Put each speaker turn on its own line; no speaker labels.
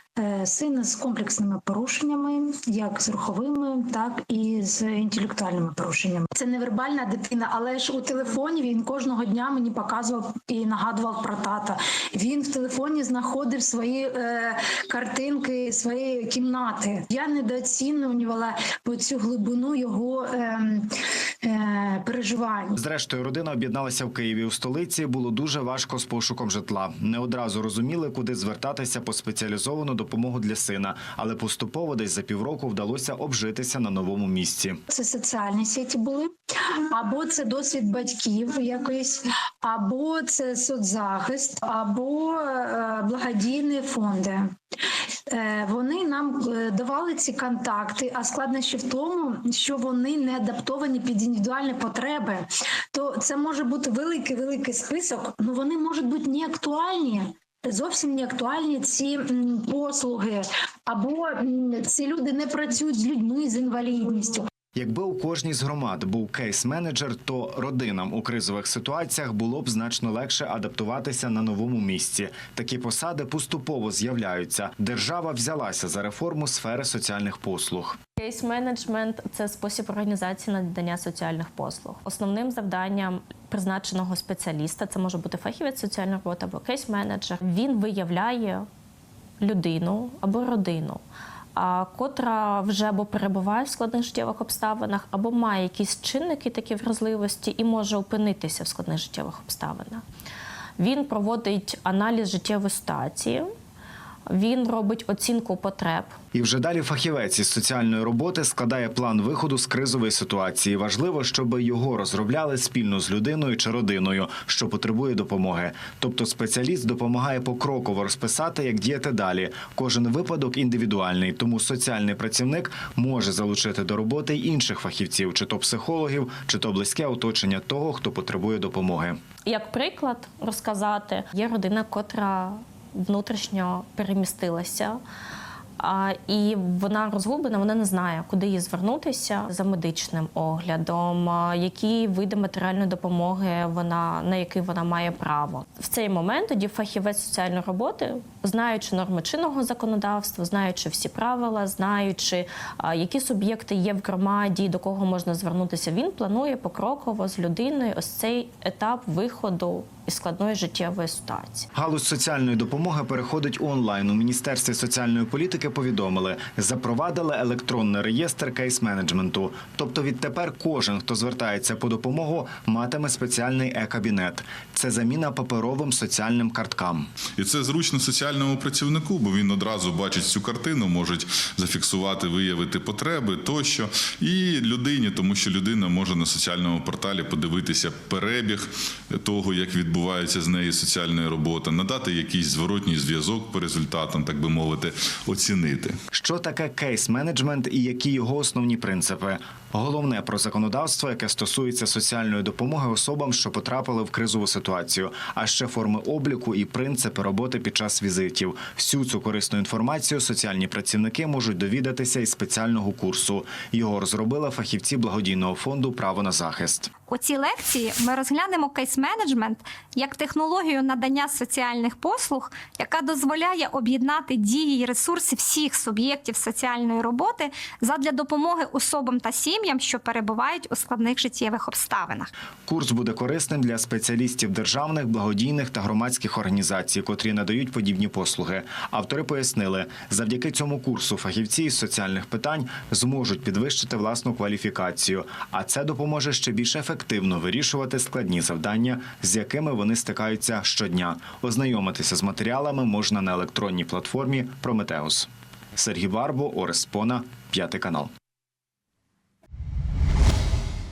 Сина з комплексними порушеннями, як з руховими, так і з інтелектуальними порушеннями. Це невербальна дитина, але ж у телефоні він кожного дня мені показував і нагадував про тата. Він в телефоні знаходив свої е, картинки, свої кімнати. Я недооцінювала по цю глибину його е, е, переживань.
Зрештою, родина об'єдналася в Києві. У столиці було дуже важко з пошуком житла. Не одразу розуміли, куди звертатися по спеціалізовану допомогу для сина, але поступово десь за півроку вдалося обжитися на новому місці.
Це соціальні сеті були, або це досвід батьків якийсь, або це соцзахист, або е, благодійні фонди. Е, Вони нам е, давали ці контакти, а складнощі в тому, що вони не адаптовані під індивідуальні потреби. То це може бути великий великий список, але вони можуть бути не актуальні. Зовсім не актуальні ці послуги, або ці люди не працюють з людьми з інвалідністю.
Якби у кожній з громад був кейс-менеджер, то родинам у кризових ситуаціях було б значно легше адаптуватися на новому місці. Такі посади поступово з'являються. Держава взялася за реформу сфери соціальних послуг.
Кейс-менеджмент це спосіб організації надання соціальних послуг. Основним завданням призначеного спеціаліста це може бути фахівець соціальної роботи або кейс-менеджер. Він виявляє людину або родину, котра вже або перебуває в складних життєвих обставинах, або має якісь чинники такі вразливості і може опинитися в складних життєвих обставинах. Він проводить аналіз життєвої ситуації, він робить оцінку потреб.
І вже далі фахівець із соціальної роботи складає план виходу з кризової ситуації. Важливо, щоб його розробляли спільно з людиною чи родиною, що потребує допомоги. Тобто спеціаліст допомагає покроково розписати, як діяти далі. Кожен випадок індивідуальний, тому соціальний працівник може залучити до роботи й інших фахівців, чи то психологів, чи то близьке оточення того, хто потребує допомоги.
Як приклад розказати, є родина, котра внутрішньо перемістилася. І вона розгублена, вона не знає, куди їй звернутися за медичним оглядом, які види матеріальної допомоги вона на який вона має право. В цей момент тоді фахівець соціальної роботи, знаючи норми чинного законодавства, знаючи всі правила, знаючи, які суб'єкти є в громаді, до кого можна звернутися, він планує покроково з людиною ось цей етап виходу із складної життєвої ситуації.
Галузь соціальної допомоги переходить онлайн. У міністерстві соціальної політики повідомили, запровадили електронний реєстр кейс-менеджменту. Тобто відтепер кожен, хто звертається по допомогу, матиме спеціальний е-кабінет. Це заміна паперовим соціальним карткам.
І це зручно соціальному працівнику, бо він одразу бачить цю картину, можуть зафіксувати, виявити потреби тощо. І людині, тому що людина може на соціальному порталі подивитися перебіг того, як відбувається з нею соціальна робота, надати якийсь зворотній зв'язок по результатам, так би мовити, оцінити.
Що таке кейс-менеджмент і які його основні принципи? Головне про законодавство, яке стосується соціальної допомоги особам, що потрапили в кризову ситуацію, а ще форми обліку і принципи роботи під час візитів. Всю цю корисну інформацію соціальні працівники можуть довідатися із спеціального курсу. Його розробили фахівці благодійного фонду Право на захист.
У цій лекції ми розглянемо кейс-менеджмент як технологію надання соціальних послуг, яка дозволяє об'єднати дії й ресурси всіх суб'єктів соціальної роботи задля допомоги особам та сім'ям, що перебувають у складних життєвих обставинах.
Курс буде корисним для спеціалістів державних, благодійних та громадських організацій, котрі надають подібні послуги. Автори пояснили, завдяки цьому курсу фахівці із соціальних питань зможуть підвищити власну кваліфікацію, а це допоможе ще більш ефективно вирішувати складні завдання, з якими вони стикаються щодня. Ознайомитися з матеріалами можна на електронній платформі Прометеус. Сергій Барбо, Орес Пона, п'ятий канал.